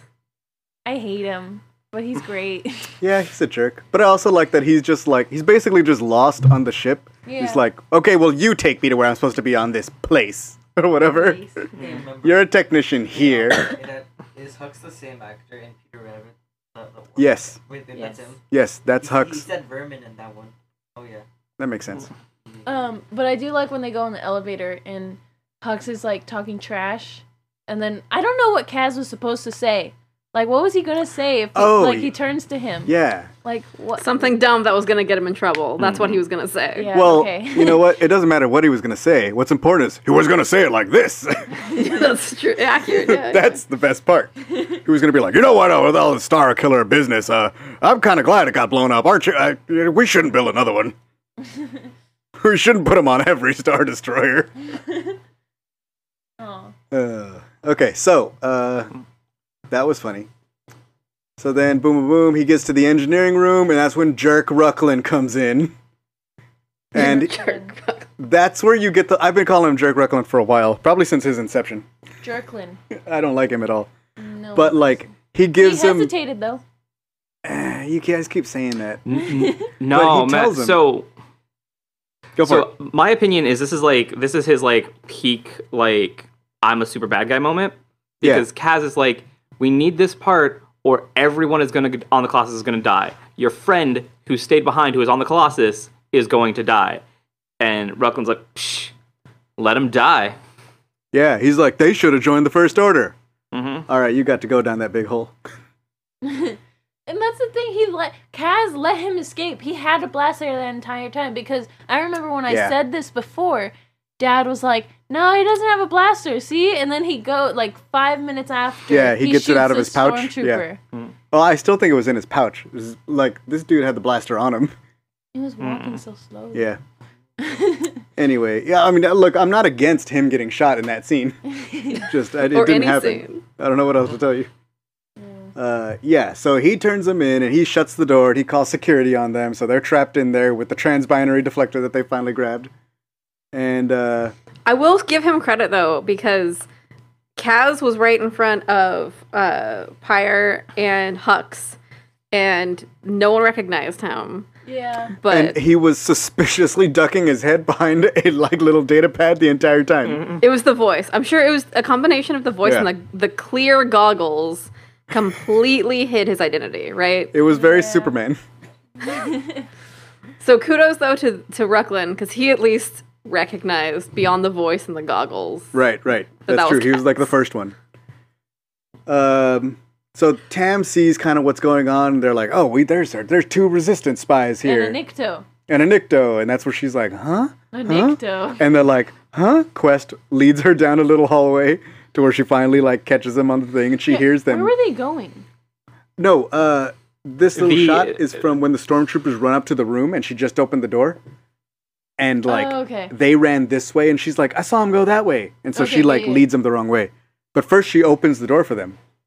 I hate him, but he's great. Yeah, he's a jerk, but I also like that he's just like he's basically just lost on the ship. Yeah. He's like, okay, well, you take me to where I'm supposed to be on this place or whatever. Hey, remember, You're a technician here. it, uh, is Hux the same actor in Peter Rabbit? The, the one- yes, Wait, wait that's Yes. him. yes, that's He- He Hux. said vermin in that one. Oh yeah. That makes sense. Um, but I do like when they go in the elevator and Hux is like talking trash, and then I don't know what Kaz was supposed to say. Like, what was he gonna say if Oh, like yeah. he turns to him? Yeah. Like what? Something dumb that was gonna get him in trouble. That's what he was gonna say. Yeah, well, okay. you know what? It doesn't matter what he was gonna say. What's important is he was gonna say it like this. That's true. Accurate. Yeah, That's the best part. He was gonna be like, you know what? Uh, with all the Star Killer business, uh, I'm kind of glad it got blown up. Aren't you? Uh, we shouldn't build another one. we shouldn't put him on every Star Destroyer. Oh. Uh, okay, so uh, that was funny. So then, boom, boom, boom, he gets to the engineering room, and that's when Jerk Rucklin comes in. And yeah. that's where you get the. I've been calling him Jerk Rucklin for a while, probably since his inception. Jerklin. I don't like him at all. No. But, like, he he gives him. hesitated though. Eh, you guys keep saying that. No, he Matt. tells him. So Go for it. so my opinion is this is like this is his like peak like I'm a super bad guy moment Yeah. because Kaz is like we need this part or everyone is gonna on the Colossus is gonna die. Your friend who stayed behind who is on the Colossus is going to die, and Rucklin's like, Psh, let him die. Yeah, he's like, they should have joined the First Order. Mhm. All right, you got to go down that big hole. And that's the thing. He let Kaz let him escape. He had a blast there that entire time because I remember when I Yeah. said this before. Dad was like, "No, he doesn't have a blaster. See?" And then he go like five minutes after. Yeah, he gets it shoots out of a his pouch. Yeah. stormtrooper. Well, Oh, I still think it was in his pouch. It was like, this dude had the blaster on him. He was walking so slow. Yeah. anyway, yeah, I mean, look, I'm not against him getting shot in that scene. Just, I, it Or didn't any happen. scene. I don't know what else to tell you. Uh, yeah, so he turns them in and he shuts the door and he calls security on them, so they're trapped in there with the transbinary deflector that they finally grabbed. And uh, I will give him credit though because Kaz was right in front of uh, Pyre and Hux, and no one recognized him. Yeah. But and he was suspiciously ducking his head behind a like little data pad the entire time. it was the voice. I'm sure it was a combination of the voice Yeah. and the the clear goggles completely hid his identity. Right. It was very Superman. So kudos though to to Rucklin because he at least recognized beyond the voice and the goggles. Right, right. But That's that true. was He was like the first one. Um, so Tam sees kind of what's going on. They're like, "Oh, we there's there's two resistance spies here And a Nikto. and a Nikto," and that's where she's like, "Huh?" A Nikto. And they're like, "Huh?" Quest leads her down a little hallway to where she finally like catches them on the thing, and she hears them. Where were they going? No, uh, this little The- uh, shot is from when the stormtroopers run up to the room and she just opened the door. And like Oh, okay. they ran this way and she's like, I saw him go that way. And so Okay, she like yeah, yeah. leads them the wrong way. But first she opens the door for them.